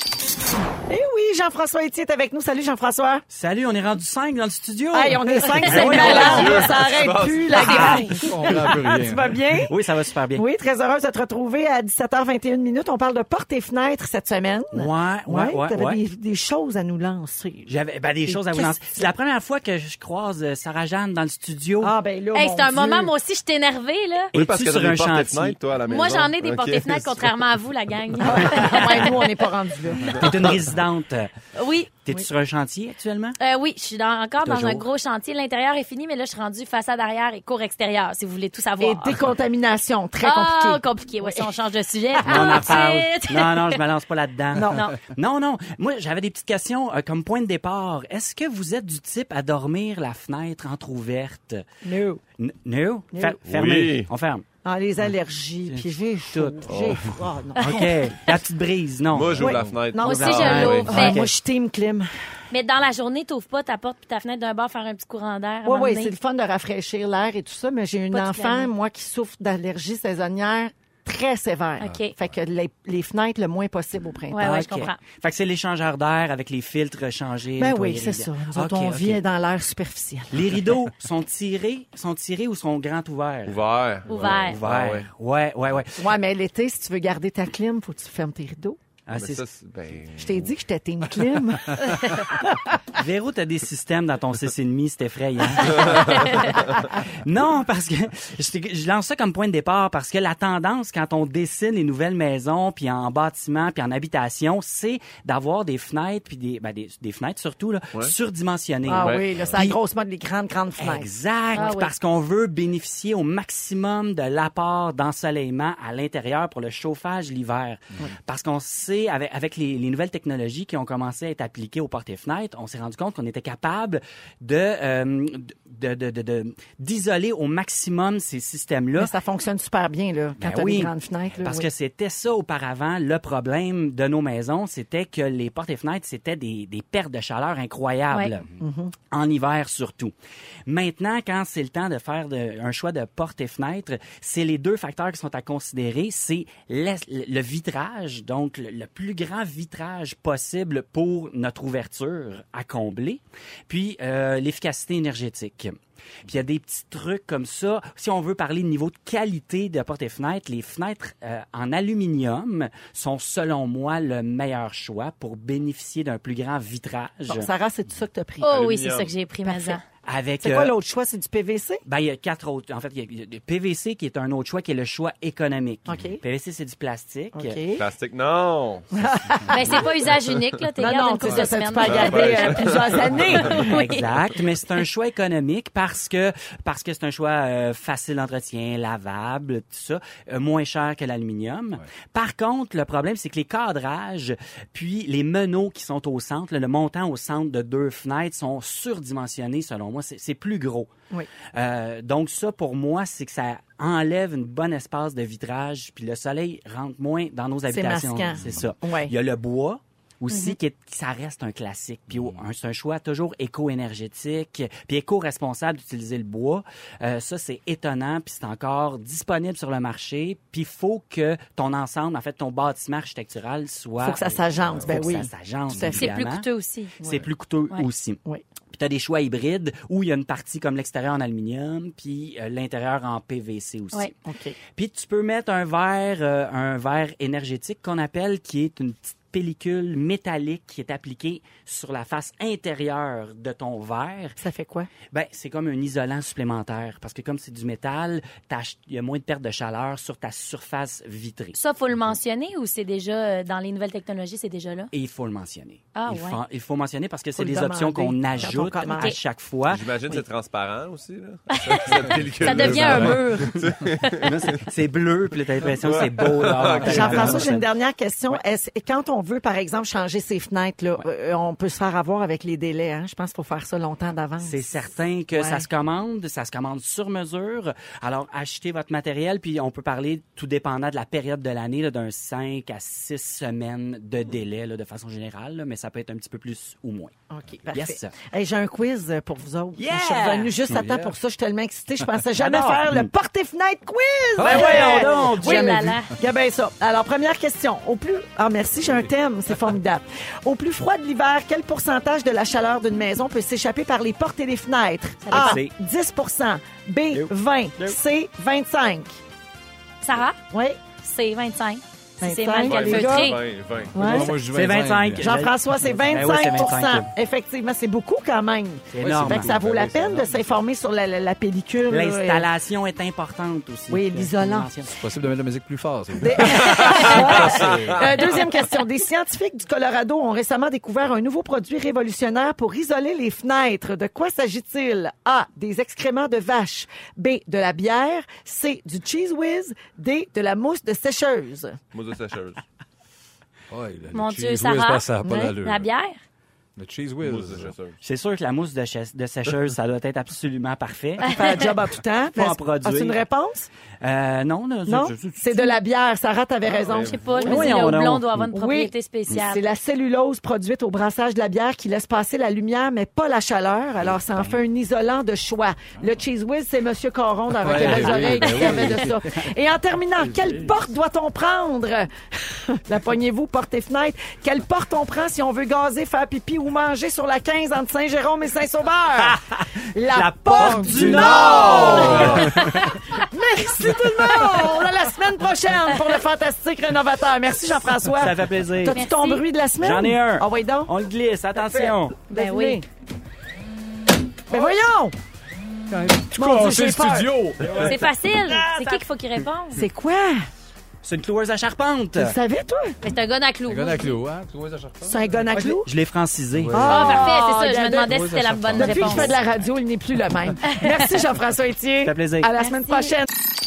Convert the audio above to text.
Eh oui, Jean-François Etier est avec nous. Salut Jean-François. Salut, on est rendu 5 dans le studio. Hey, on est cinq, c'est Oui, malade, ça arrête plus la gang. On prend plus rien. Tu vas bien? Oui, ça va super bien. Oui, très heureuse de te retrouver à 17h21 minutes. On parle de portes et fenêtres cette semaine. Ouais, ouais, ouais. T'avais ouais. des, des choses à nous lancer. J'avais ben, des Des choses à vous lancer. questions. C'est la première fois que je croise euh, Sarah-Jeanne dans le studio. Ah ben là, Hey, mon c'est un Dieu. moment, moi aussi, je suis énervée, là. Et Oui, parce que sur t'as un des portes et chantier. fenêtres, toi, à la maison. Moi, j'en ai des Ah. Ah, Ok. portes et fenêtres, contrairement à vous, la gang. Ouais, ben, nous, on n'est pas rendu là. T'es une résidente. Oui, T'es-tu sur un chantier actuellement? Euh, oui, je suis dans- encore dans Toujours. un gros chantier. L'intérieur est fini, mais là, je suis rendue façade arrière et cours extérieur, si vous voulez tout Et savoir. décontamination, très Ah, compliqué. compliqué. Ouais, si on change de sujet. Non, on en parle. tout de suite. Non, non, je me lance pas là-dedans. Ah, Non. Non. non, non. Moi, j'avais des petites questions euh, comme point de départ. Est-ce que vous êtes du type à dormir la fenêtre entrouverte? No. N- No? No. Fer- fermé. Oui. On ferme. Ah, les allergies, puis j'ai chaud, Tout. j'ai froid. non. OK. la petite brise, non. Moi, j'ouvre Oui. la fenêtre. Non, Moi aussi, Ah, je ouais. l'ouvre. Ouais, Ok. Moi, je suis team clim. Mais dans la journée, t'ouvres pas ta porte puis ta fenêtre d'un bar, faire un petit courant d'air. à un Oui, moment oui, donné. c'est le fun de rafraîchir l'air et tout ça, mais j'ai une Pas toute l'année. enfant, moi, qui souffre d'allergie saisonnière très sévère. OK. Fait que les, les fenêtres le moins possible au printemps. Ouais, ouais, Ben, je OK. comprends. Fait que c'est l'échangeur d'air avec les filtres changés. Ben oui, nettoyer les c'est ça. rideaux. Nous autres, OK, on OK. vit dans l'air superficiel. Les rideaux sont tirés, sont tirés ou sont grands ouverts? Ouvert. Ouvert. Ah ouais. Ouverts. Ouais, ouais, ouais. Ouais, mais l'été, si tu veux garder ta clim, faut que tu fermes tes rideaux. Ah, Mais c'est ça, c'est- ben, Je t'ai dit que j'étais team clim. Véro, t'as des systèmes dans ton 6,5, c'est effrayant. non, parce que je, t'ai- je lance ça comme point de départ parce que la tendance quand on dessine les nouvelles maisons, puis en bâtiment, puis en habitation, c'est d'avoir des fenêtres, puis des, ben, des, des fenêtres surtout, là, surdimensionnées. ah Ouais. oui, là, c'est la Puis- grosse mode des grandes, grandes fenêtres. Exact, Ah oui. parce qu'on veut bénéficier au maximum de l'apport d'ensoleillement à l'intérieur pour le chauffage l'hiver. Parce qu'on sait, avec, avec les, les nouvelles technologies qui ont commencé à être appliquées aux portes et fenêtres, on s'est rendu compte qu'on était capable de euh, de- de- de- de- d'isoler au maximum ces systèmes-là. Mais ça fonctionne super bien, là, quand Ben t'as oui, des grandes fenêtres. là, Parce oui. que c'était ça auparavant, le problème de nos maisons, c'était que les portes et fenêtres, c'était des, des pertes de chaleur incroyables, Mm-hmm. en hiver surtout. Maintenant, quand c'est le temps de faire de- un choix de portes et fenêtres, c'est les deux facteurs qui sont à considérer. C'est l'es- le vitrage, donc le, le plus grand vitrage possible pour notre ouverture à combler, puis euh, l'efficacité énergétique. Puis il y a des petits trucs comme ça. Si on veut parler de niveau de qualité de porte et fenêtre, les fenêtres euh, en aluminium sont selon moi le meilleur choix pour bénéficier d'un plus grand vitrage. Bon, Sarah, c'est tout ça que t'as pris. Oh oui, c'est Aluminium. ça que j'ai pris, ma avec C'est quoi euh, l'autre choix? C'est du PVC? ben, il y a quatre autres. En fait, il y a- il y a le PVC qui est un autre choix, qui est le choix économique. OK. PVC, c'est du plastique. OK. Plastique, non. Ben, c'est pas usage unique, là. T'es Non, garde non, une tu couple sais, de ça, tu semaines. peux la garder euh, plusieurs années. Exact, mais c'est un choix économique parce que parce que c'est un choix euh, facile d'entretien, lavable, tout ça, euh, moins cher que l'aluminium. Par contre, le problème c'est que les cadrages puis les meneaux qui sont au centre, là, le montant au centre de deux fenêtres sont surdimensionnés selon moi, c'est c'est plus gros. Oui. Euh, donc ça pour moi c'est que ça enlève une bonne espace de vitrage puis le soleil rentre moins dans nos habitations. masquant. C'est ça. Ouais. Mhm. Il y a le bois aussi qui est- ça reste un classique puis au- un- c'est un choix toujours éco-énergétique puis éco-responsable d'utiliser le bois Euh, ça c'est étonnant puis c'est encore disponible sur le marché puis faut que ton ensemble en fait ton bâtiment architectural soit Faut que ça s'agence, Faut ben que oui. ça s'agence Tout à fait. C'est plus évidemment. coûteux aussi. c'est plus coûteux Ouais. aussi Oui. puis t'as des choix hybrides où il y a une partie comme l'extérieur en aluminium puis euh, l'intérieur en PVC aussi Ouais. OK. puis tu peux mettre un verre, euh, un verre énergétique qu'on appelle, qui est une petite pellicule métallique qui est appliquée sur la face intérieure de ton verre. Ça fait quoi? Ben, c'est comme un isolant supplémentaire parce que comme c'est du métal, t'as- il y a moins de perte de chaleur sur ta surface vitrée. Ça, faut le mentionner ou c'est déjà, euh, dans les nouvelles technologies, c'est déjà là? Et il faut le mentionner. Ah, il, ouais. faut, il faut mentionner parce que c'est le des options qu'on demander quand on ajoute commande. à chaque fois. J'imagine que c'est transparent aussi. Là. Cette pellicule-là. Ça devient un mur. Là, c'est- c'est bleu, puis là, t'as l'impression que c'est beau. dehors. Jean-François, j'ai une dernière question. Est-ce- et quand on veut, par exemple, changer ses fenêtres, là, euh, on peut se faire avoir avec les délais. Hein? Je pense qu'il faut faire ça longtemps d'avance. C'est certain que Ouais. ça se commande, ça se commande sur mesure. Alors, achetez votre matériel, puis on peut parler, tout dépendant de la période de l'année, là, d'un 5 à 6 semaines de délai, là, de façon générale, là, mais ça peut être un petit peu plus ou moins. OK, parfait. Yes. Hey, j'ai un quiz euh, pour vous autres. Yeah! Je suis revenue juste à temps Yeah. pour ça. Je suis tellement excitée. Je pensais jamais J'adore. Mm. faire le porte-fenêtre quiz. Ben voyons donc, Oui, jamais là, vu. là. Regarde bien ça. Alors, première question. Au plus... Ah, merci, j'ai un thème. C'est formidable. Au plus froid de l'hiver, quel pourcentage de la chaleur d'une maison peut s'échapper par les portes et les fenêtres? A, C'est- 10 B, 20 C, 25 Sarah, Oui. c'est 25. Si c'est 25, mal les gars. calfeutré. Ouais. Moi, je dis C'est 25. Jean-François, c'est Ben 25, oui, c'est 25. Effectivement, c'est beaucoup quand même. C'est Ouais, énorme. Fait que ça vaut la peine de s'informer sur la, la- la pellicule. là, et- L'installation est importante aussi. Oui, l'isolant. C'est possible de mettre la musique plus fort. c'est- Euh, deuxième question. Des scientifiques du Colorado ont récemment découvert un nouveau produit révolutionnaire pour isoler les fenêtres. De quoi s'agit-il? A. Des excréments de vache. B. De la bière. C. Du cheese whiz. D. De la mousse de sécheuse. Mousse de sécheuse. Ouais, le- le Mon Dieu, cheese Sarah. Hein? whiz, ben, ça a pas Ouais. d'allure. La bière? Le cheese Mousse de whiz. sécheuse. C'est sûr que la mousse de, chaise- de sécheuse, ça doit être absolument parfait. Faire un job en tout temps. Pas en As-tu produire. une réponse? Euh, non, non, Non? je- je- C'est de la bière. Sarah, t'avais raison. Je sais pas, je me dis, Voyons le blond donc. doit avoir une propriété C'est spéciale. la cellulose produite au brassage de la bière qui laisse passer la lumière, mais pas la chaleur. Alors, ça en fait un isolant de choix. Le Cheese Whiz, c'est M. Coron dans Ouais, les oui, oreilles qui ben servait oui. de ça. Et en terminant, quelle porte doit-on prendre? la pognez-vous, porte et fenêtre. Quelle porte on prend si on veut gazer, faire pipi ou manger sur la 15 entre Saint-Jérôme et Saint-Sauveur? la, porte du Nord! Merci tout le monde! À la semaine prochaine pour le fantastique rénovateur. Merci Jean-François. Ça fait plaisir. T'as-tu ton Merci. bruit de la semaine? J'en ai un. Ah oui, donc. On le glisse, attention. Ben Devinez. oui. Mais Ben voyons! Mon Dieu, j'ai peur. C'est facile. C'est qui qu'il faut qu'il réponde? C'est quoi? C'est une cloueuse à charpente. Tu le savais, toi? Mais C'est un gonne à clous. Le gars d'aclo, hein? Clouise à Charpente. C'est un gonne à clous? Je l'ai francisé. Ah, parfait, c'est ça. Je me regardez. demandais si c'était la bonne Oh, Depuis que je réponse. fais de la radio, il n'est plus le même. Merci Jean-François Etier. Ça fait plaisir. À la semaine prochaine.